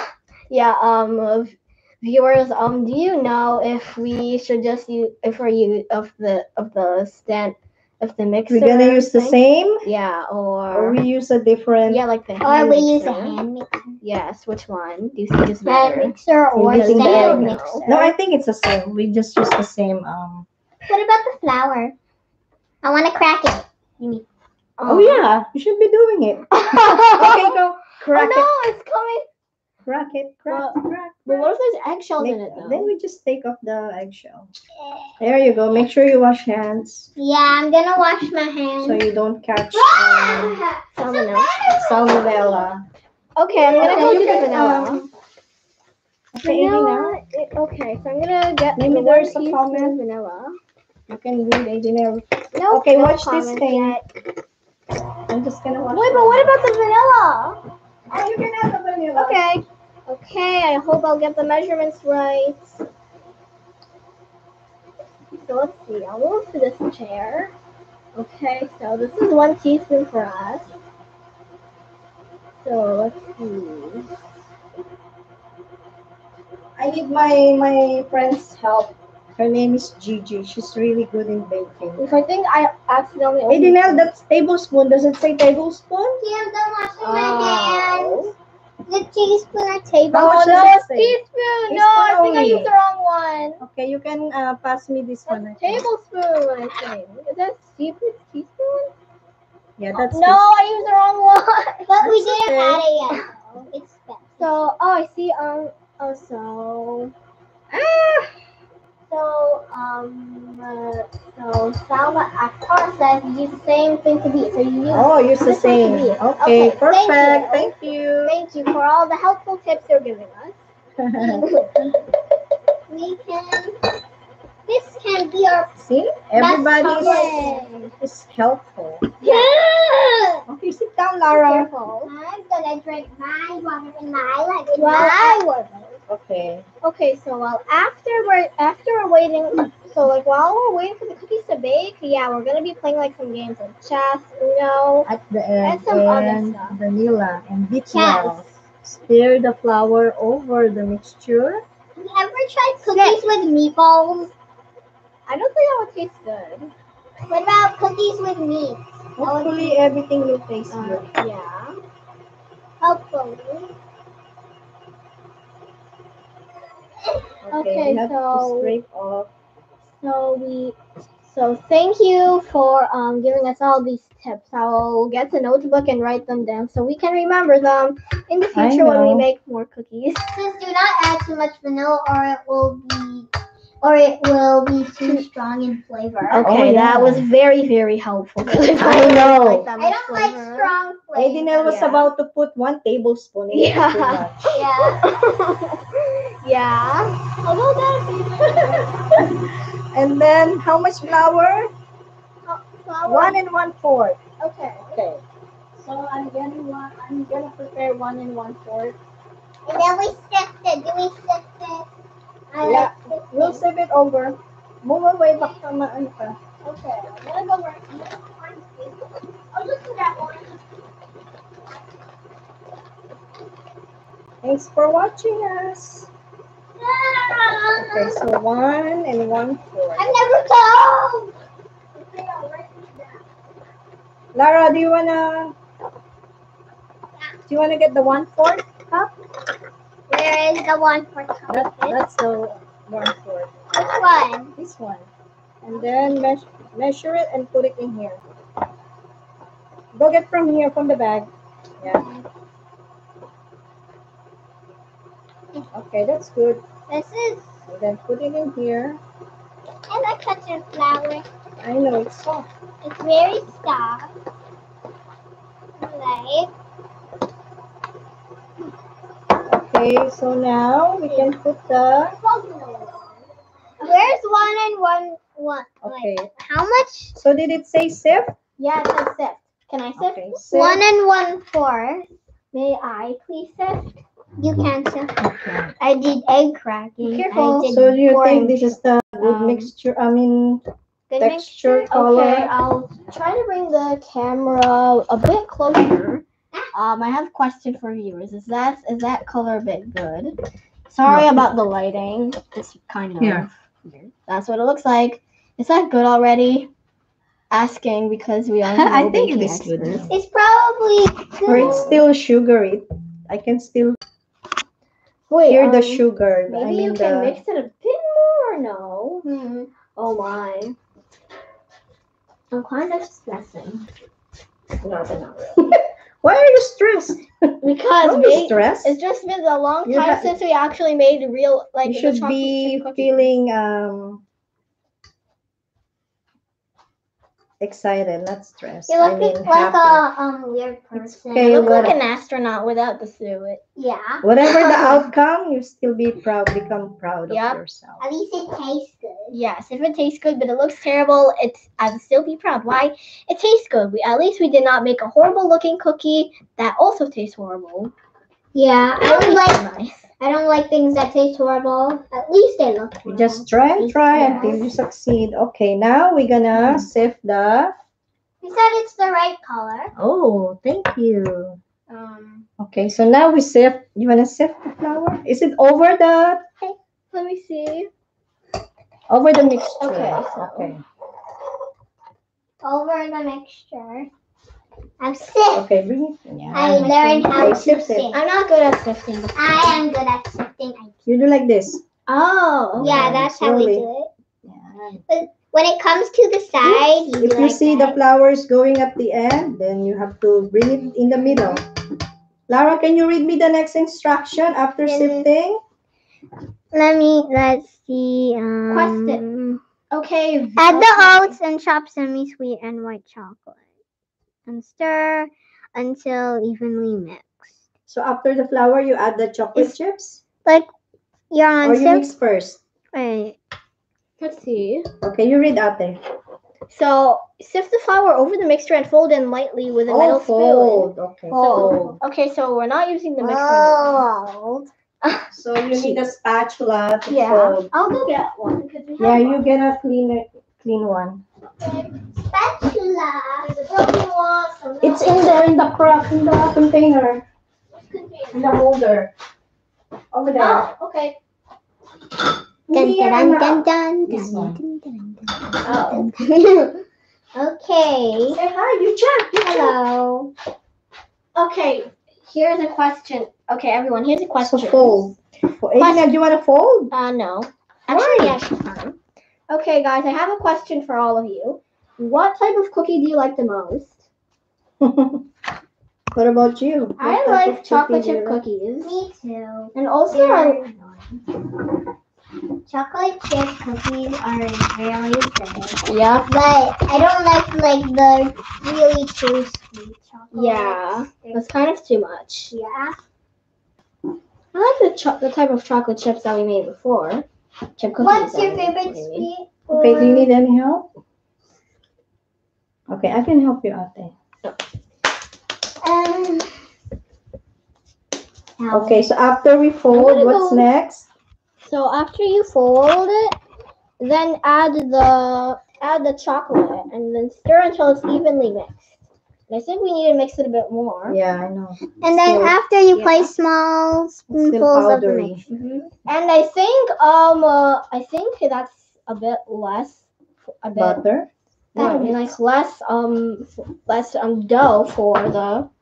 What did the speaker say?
Yeah. Um, viewers. Um, do you know if we should just use if we're use of the of the stand of the mixer? We're gonna use the thing? same, Yeah. or Or we use a different. yeah, like the Or hand we use a mixer. hand mixer. Yes. Which one do you think is Hand better? mixer or the stand egg. mixer. No, I think it's the same. We just use the same. Um. What about the flour? I want to crack it. Oh yeah, you should be doing it. Okay, okay. go Oh crack no, it, it's coming. Crack it, crack, crack. But crack. what if there's eggshells Make- in it though? then we just take off the eggshell. There you go. Make sure you wash hands Yeah, I'm gonna wash my hands. so you don't catch um, Salmonella. salmonella. Okay, I'm gonna Okay, go you do the vanilla. um, Okay, vanilla. it- okay, so I'm gonna get Maybe the there's one a comment. vanilla. you can read Amy now. No, Okay, no watch this thing. yet. I'm just gonna wash. Wait, but what about the vanilla? Oh, you can add the vanilla. Okay. Okay, I hope I'll get the measurements right. So let's see, I'll move to this chair. Okay, so this is one teaspoon for us. So let's see. I need my my friend's help. Her name is Gigi. She's really good in baking. If I think I accidentally Hey, opened Dinel, that's tablespoon. Does it say tablespoon? Yeah, I'm done my Oh. hands. The teaspoon or table. How Oh no, it's teaspoon. Teaspoon No, I think I used the wrong one. Okay, you can uh, pass me this one. I That's think. tablespoon, I think. Is that teaspoon? Teaspoon? Yeah, that's no, I used the wrong one. But we didn't okay. add it yet. It's better. So, oh, I see. Um, oh, so, ah, so, um, uh, so Salma Akhtar says use the same thing to beat. So you use. Oh, use the this one to same. Okay, Okay, perfect. thank Thank you. Thank you for all the helpful tips you're giving us. We can. This can be our. See, everybody chocolate. is helpful. Yeah. Okay, sit down, Lara. I'm gonna drink my water in my like my water. Okay. Okay, so well, after we're after we're waiting, so like while we're waiting for the cookies to bake, yeah, we're gonna be playing like some games like chess, Uno. At the end, And some other stuff. vanilla and beat Yes. Stir the flour over the mixture. Have you ever tried cookies with meatballs? I don't think that would taste good. What about cookies with meat? Hopefully, everything will taste Uh, good. yeah. Hopefully. Okay, we have so- to scrape off. So we, so thank you for um giving us all these tips. I'll get the notebook and write them down so we can remember them in the future when we make more cookies. Just do not add too much vanilla or it will be or it will be too strong in flavor. Okay, oh, yeah. that was very very helpful. I know. Like that I don't like strong flavor. Lady Nell was Yeah. about to put one tablespoon. It was Yeah. Yeah. yeah. Although that And then, how much flour? flour. One and one fourth. Okay. Okay. So I'm gonna one. I'm gonna prepare one and one fourth. And then we sift it. Do we sift it? I Yeah. We'll sieve it over. Move away, baka maano ka. Okay. I'm gonna go work. I'll just do that one. Thanks for watching us. Okay, so one and one fourth. I've never told. Okay, I'll write it down. Lara, do you wanna? Do you wanna get the one fourth cup? Where Where is the one for That, that's the one fourth. Which one? This one. And then measure, measure it and put it in here. Go get from here, from the bag. Yeah. Okay, that's good. This is. And then put it in here. I like touching flower. I know it's soft. It's very soft. Like. Okay, so now we can put the. Where's one and one one? Okay. Like, how much? So did it say sift? Yeah, it says sift. Can I sift? Okay, sift. One and one fourth. May I please sift? You can sift. Okay. I did egg cracking. Careful. So do you think this is the good Um, mixture? I mean, good texture, mixture? color. Okay, I'll try to bring the camera a bit closer. Um, I have a question for viewers. Is that is that color a bit good? Sorry No. about the lighting. It's kind of weird. That's what it looks like. Is that good already? Asking because we are I think it is good. It's probably good. or it's still sugary. I can still Wait, hear the um, sugar. Maybe I mean you can the, mix it a bit more or no? Hmm. Oh my. I'm kind of stressing. No, but not really. Why are you stressed? Because Don't be stressed. it's just been a long time ha- since we actually made real like you should be feeling um excited, not stressed. You I look mean, like happy. a um weird person. okay. You look what- like an astronaut without the suit. Yeah. Whatever the outcome, you still be proud, become proud Yep. of yourself. At least it tastes good. Yes, if it tastes good, but it looks terrible, it's I would still be proud. Why? It tastes good. We at least we did not make a horrible looking cookie that also tastes horrible. Yeah. I don't like nice. I don't like things that taste horrible. At least they look horrible. just try and try until you succeed. Okay, now we're gonna sift the. You said it's the right color. Oh, thank you. Um, Okay, so now we sift. You wanna sift the flour? Is it over the let me see. over the mixture? Okay, so- Okay. Over the mixture. I'm sick. Okay, bring it. Yeah. I learned how to sift it. I'm not good at sifting. I am good at sifting. You do like this. Oh. Yeah, that's how we slowly. do it. Yeah. When it comes to the side, you If do you like see that. the flowers going at the end, then you have to bring it in the middle. Lara, can you read me the next instruction after Then- sifting? Let me let's see. Um, Question. Okay. Add the okay. oats and chop semi-sweet and white chocolate, and stir until evenly mixed. So after the flour, you add the chocolate Is- chips, You're on or you sim- mix first. Wait. Let's see. Okay, you read out there. So sift the flour over the mixture and fold in lightly with a metal Oh, fold. Okay, Fold. fold. spoon. Okay, so we're not using the mixer. Oh. So you need a spatula to Yeah. fold. I'll go get one Yeah, you get a clean, clean one. Spatula. It's in there in the crack in the container, in the holder. Over there. Oh, okay. Dun, Here dun, and dun, up. dun, This dun, dun, dun, Oh. dun, dun. okay. Say hi, you check. You. Hello. Okay, here's a question. Okay, everyone, here's a So question. fold. Fold. Elena, do you want to fold? Uh, no. Actually, yeah. Okay, guys, I have a question for all of you. What type of cookie do you like the most? what about you? I What type like chocolate cookie chip cookies. Me too. And also, I, Chocolate chip cookies are really good. yeah, But I don't like like the really too sweet chocolate. yeah, that's kind of too much. Yeah. I like the cho- the type of chocolate chips that we made before. Chip cookies. What's your mean, favorite maybe. sweet? Okay, do you need any help? Okay, I can help you out there. Um. now- Okay, so after we gonna fold, what's go- next? So after you fold it, then add the add the chocolate and then stir until it's evenly mixed. And I think we need to mix it a bit more. Yeah, I know. And then still- after you yeah. place small spoonfuls of the powdery. mix. hmm And I think um uh, I think that's a bit less a bit Butter. No, I mean, like less um less um dough for the